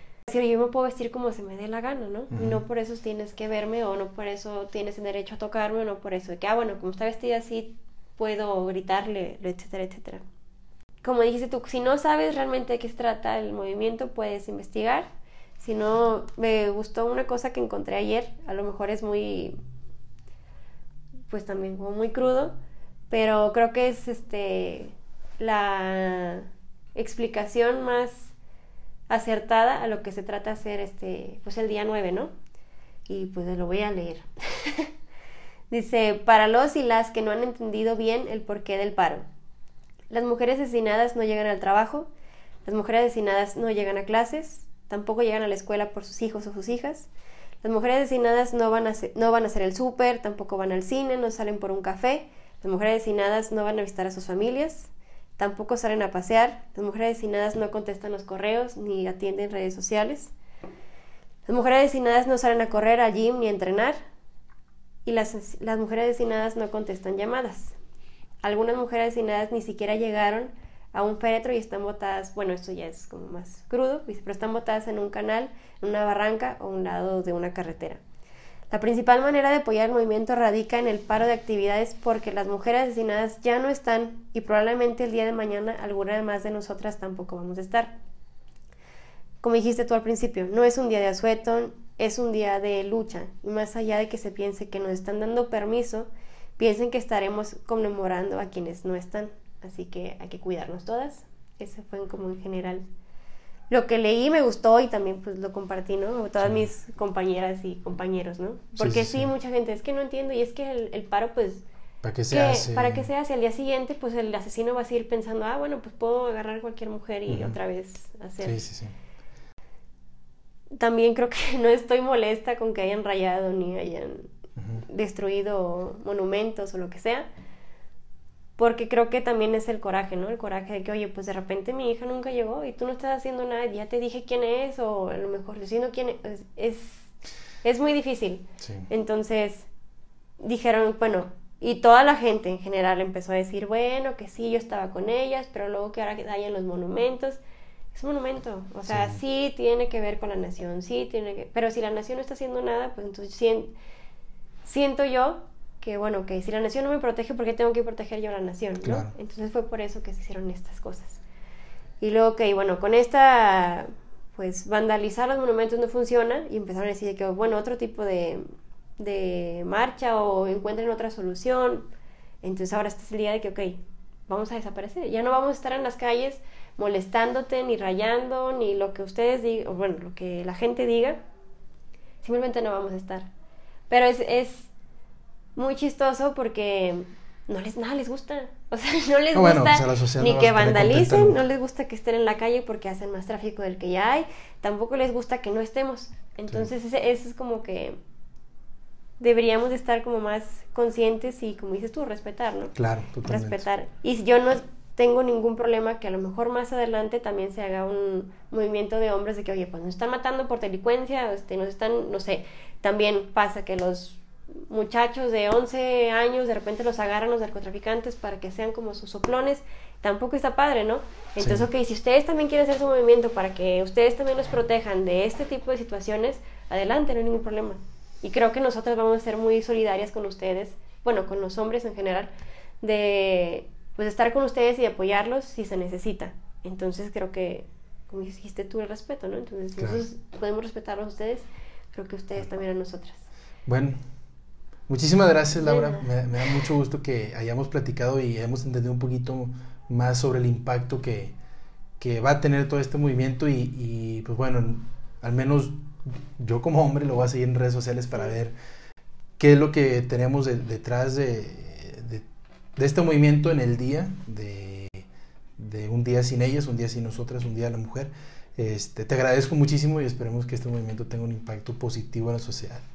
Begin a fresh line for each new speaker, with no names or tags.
Si yo me puedo vestir como se me dé la gana, ¿no? No por eso tienes que verme o no por eso tienes el derecho a tocarme o no por eso de que, ah, bueno, como está vestida así, puedo gritarle, etcétera, etcétera. Como dijiste tú, si no sabes realmente de qué se trata el movimiento, puedes investigar. Si no, me gustó una cosa que encontré ayer, a lo mejor es muy pues también como muy crudo, pero creo que es este la explicación más acertada a lo que se trata hacer este pues el día 9, ¿no? Y pues lo voy a leer. Dice, para los y las que no han entendido bien el porqué del paro. Las mujeres asesinadas no llegan al trabajo, las mujeres asesinadas no llegan a clases, tampoco llegan a la escuela por sus hijos o sus hijas, las mujeres asesinadas no van a no van a hacer el súper, tampoco van al cine, no salen por un café. Las mujeres asesinadas no van a visitar a sus familias, tampoco salen a pasear. Las mujeres asesinadas no contestan los correos ni atienden redes sociales. Las mujeres asesinadas no salen a correr al gym ni a entrenar. Y las, las mujeres asesinadas no contestan llamadas. Algunas mujeres asesinadas ni siquiera llegaron a un féretro y están botadas, bueno, esto ya es como más crudo, pero están botadas en un canal, en una barranca o un lado de una carretera. La principal manera de apoyar el movimiento radica en el paro de actividades porque las mujeres asesinadas ya no están y probablemente el día de mañana alguna más de nosotras tampoco vamos a estar. Como dijiste tú al principio, no es un día de asueto, es un día de lucha y más allá de que se piense que nos están dando permiso, piensen que estaremos conmemorando a quienes no están. Así que hay que cuidarnos todas. Ese fue como en general lo que leí me gustó y también pues lo compartí, ¿no? Todas mis compañeras y compañeros, ¿no? Porque sí, mucha gente, es que no entiendo y es que el, paro pues...
¿Para qué se hace?
Para que se hace. Al día siguiente pues el asesino va a seguir pensando, ah, bueno, pues puedo agarrar a cualquier mujer y otra vez hacer... Sí, sí, sí. También creo que no estoy molesta con que hayan rayado ni hayan destruido monumentos o lo que sea porque creo que también es el coraje, ¿no? El coraje de que, oye, pues de repente mi hija nunca llegó y tú no estás haciendo nada, ya te dije quién es, o a lo mejor diciendo quién es, es, es muy difícil. Entonces, dijeron, bueno, y toda la gente en general empezó a decir, bueno, que sí, yo estaba con ellas, pero luego que ahora que hayan los monumentos. Es un monumento, o sea, sí. tiene que ver con la nación, sí tiene que... Pero si la nación no está haciendo nada, pues entonces siento yo que bueno, que si la nación no me protege, ¿por qué tengo que proteger yo a la nación? ¿no? Entonces fue por eso que se hicieron estas cosas. Y luego que, bueno, con esta, pues vandalizar los monumentos no funciona y empezaron a decir que, bueno, otro tipo de, de marcha o encuentren otra solución. Entonces ahora este es el día de que, ok, vamos a desaparecer. Ya no vamos a estar en las calles molestándote, ni rayando, ni lo que ustedes digan, bueno, lo que la gente diga. Simplemente no vamos a estar. Pero es, es muy chistoso porque no les nada les gusta. O sea, no les ah, gusta pues, ni que vandalicen, no les gusta que estén en la calle porque hacen más tráfico del que ya hay, tampoco les gusta que no estemos. Entonces, eso es como que deberíamos de estar como más conscientes y, como dices tú, respetar, ¿no?
Claro, totalmente.
Respetar. Y yo no tengo ningún problema que a lo mejor más adelante también se haga un movimiento de hombres de que, oye, pues nos están matando por delincuencia, este, nos están, no sé, también pasa que los muchachos de 11 años de repente los agarran los narcotraficantes para que sean como sus soplones, tampoco está padre, ¿no? Entonces, ok, si ustedes también quieren hacer su movimiento para que ustedes también los protejan de este tipo de situaciones, adelante, no hay ningún problema. Y creo que nosotras vamos a ser muy solidarias con ustedes, bueno, con los hombres en general, de pues estar con ustedes y apoyarlos si se necesita. Entonces creo que, como dijiste tú, el respeto, ¿no? Entonces, si nosotros podemos respetarlos a ustedes, creo que ustedes también a nosotras.
Bueno, Muchísimas gracias, Laura. Me, da mucho gusto que hayamos platicado y hemos entendido un poquito más sobre el impacto que, va a tener todo este movimiento y, pues bueno, al menos yo como hombre lo voy a seguir en redes sociales para ver qué es lo que tenemos detrás de, este movimiento en el día, de, un día sin ellas, un día sin nosotras, un día de la mujer. Este, te agradezco muchísimo y esperemos que este movimiento tenga un impacto positivo en la sociedad